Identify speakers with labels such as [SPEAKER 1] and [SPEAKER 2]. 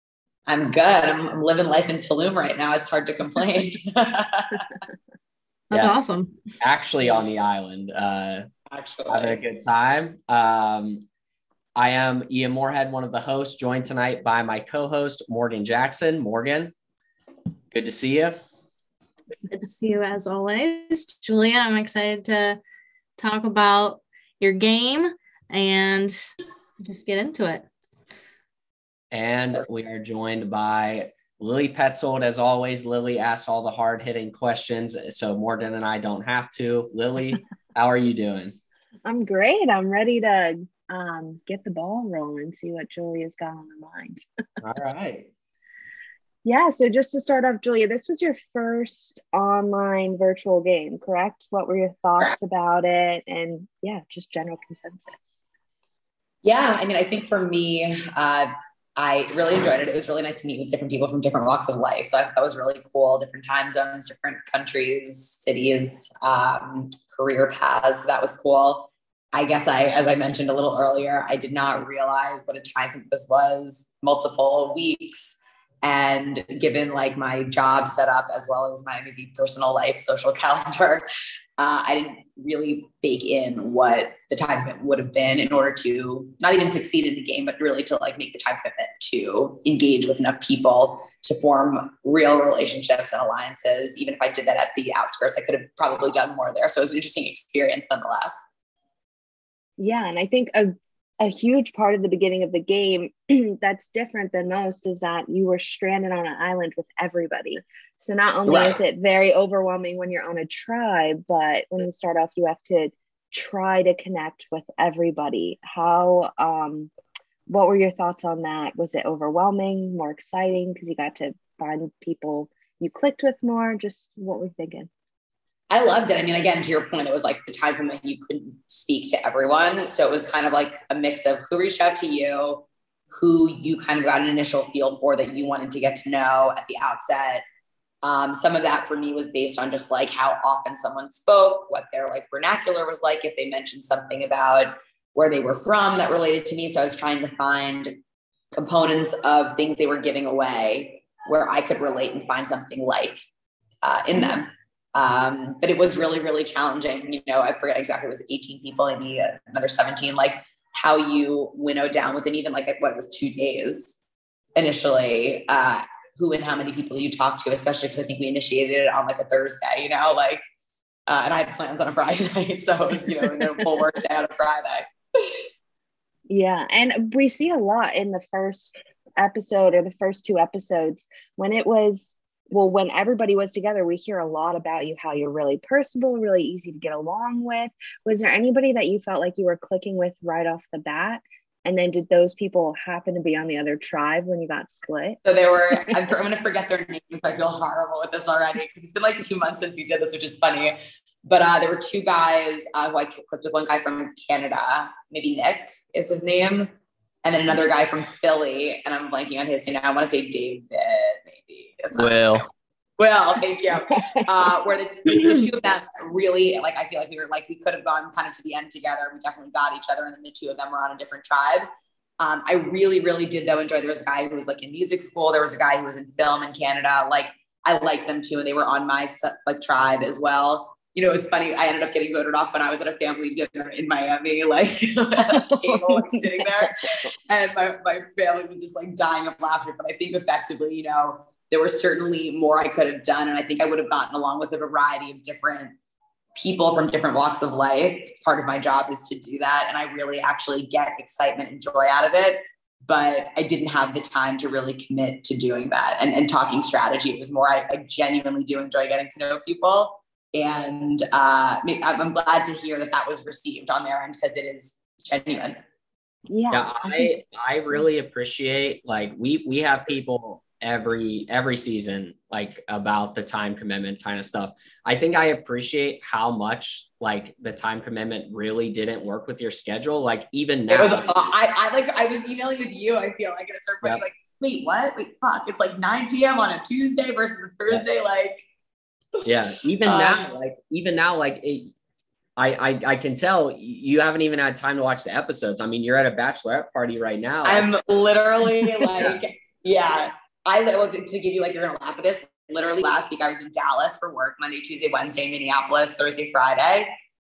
[SPEAKER 1] I'm good. I'm, I'm living life in Tulum right now. It's hard to complain.
[SPEAKER 2] That's yeah. awesome.
[SPEAKER 3] Actually, on the island, uh,
[SPEAKER 1] actually
[SPEAKER 3] having a good time. Um, I am Ian Moorhead, one of the hosts, joined tonight by my co-host Morgan Jackson. Morgan, good to see you.
[SPEAKER 2] Good to see you as always, Julia. I'm excited to talk about your game and just get into it.
[SPEAKER 3] And we are joined by Lilly Petzold, as always. Lilly asks all the hard hitting questions, so Morgan and I don't have to. Lilly, how are you doing?
[SPEAKER 4] I'm great. I'm ready to um, get the ball rolling, see what Julia's got on her mind.
[SPEAKER 3] All right.
[SPEAKER 4] Yeah, so just to start off, Julia, this was your first online virtual game, correct? What were your thoughts about it? And yeah, just general consensus.
[SPEAKER 1] Yeah, I mean, I think for me, uh, I really enjoyed it. It was really nice to meet with different people from different walks of life. So I thought that was really cool. Different time zones, different countries, cities, um, career paths. That was cool. I guess I, as I mentioned a little earlier, I did not realize what a time this was multiple weeks. And given like my job setup as well as my maybe personal life, social calendar, uh, I didn't really bake in what the time commitment would have been in order to not even succeed in the game, but really to like make the time commitment to engage with enough people to form real relationships and alliances. Even if I did that at the outskirts, I could have probably done more there. So it was an interesting experience nonetheless.
[SPEAKER 4] Yeah, and I think a a huge part of the beginning of the game that's different than most is that you were stranded on an island with everybody. So not only right. is it very overwhelming when you're on a tribe, but when you start off, you have to try to connect with everybody. How um what were your thoughts on that? Was it overwhelming, more exciting because you got to find people you clicked with more? Just what were you thinking?
[SPEAKER 1] I loved it. I mean, again, to your point, it was like the time when you couldn't speak to everyone. So it was kind of like a mix of who reached out to you, who you kind of got an initial feel for that you wanted to get to know at the outset. Um, some of that for me was based on just like how often someone spoke, what their like vernacular was like, if they mentioned something about where they were from that related to me. So I was trying to find components of things they were giving away where I could relate and find something like uh, in them. Um, but it was really, really challenging. You know, I forget exactly, it was 18 people, maybe another 17, like how you winnow down within even like what it was two days initially, uh, who and how many people you talk to, especially because I think we initiated it on like a Thursday, you know, like, uh, and I had plans on a Friday night. So it was, you know, no full work day on a Friday.
[SPEAKER 4] Yeah. And we see a lot in the first episode or the first two episodes when it was well, when everybody was together, we hear a lot about you, how you're really personable, really easy to get along with. Was there anybody that you felt like you were clicking with right off the bat? And then did those people happen to be on the other tribe when you got split?
[SPEAKER 1] So there were, I'm, I'm going to forget their names. I feel horrible with this already because it's been like two months since we did this, which is funny. But uh, there were two guys uh, who I clicked with one guy from Canada, maybe Nick is his name, and then another guy from Philly. And I'm blanking on his name. I want to say David, maybe.
[SPEAKER 3] It's Will.
[SPEAKER 1] Well, thank you. Uh, where the, the, two of them really, like, I feel like we were like, we could have gone kind of to the end together. We definitely got each other. And then the two of them were on a different tribe. Um, I really, really did though enjoy. There was a guy who was like in music school. There was a guy who was in film in Canada. Like, I liked them too. And they were on my like tribe as well. You know, it was funny. I ended up getting voted off when I was at a family dinner in Miami, like at the table, like sitting there. And my, my family was just like dying of laughter. But I think effectively, you know, there was certainly more I could have done. And I think I would have gotten along with a variety of different people from different walks of life. Part of my job is to do that. And I really actually get excitement and joy out of it. But I didn't have the time to really commit to doing that and, and talking strategy. It was more, I, I genuinely do enjoy getting to know people. And uh, I'm glad to hear that that was received on their end because it is genuine.
[SPEAKER 3] Yeah. yeah I, I really appreciate like we we have people every every season like about the time commitment kind of stuff i think i appreciate how much like the time commitment really didn't work with your schedule like even now
[SPEAKER 1] it was uh, I, I like i was emailing with you i feel like at a certain point yep. like wait, what? Wait, fuck. It's like 9 p.m. on a Tuesday versus a Thursday. Like,
[SPEAKER 3] yeah, even uh, now, like even now, like it, I, I I can tell you haven't even had time to watch the episodes. I mean, you're at a bachelorette party right now.
[SPEAKER 1] I'm literally like, yeah. I well, to, give you like you're gonna laugh at this. Literally last week I was in Dallas for work Monday, Tuesday, Wednesday, Minneapolis, Thursday, Friday.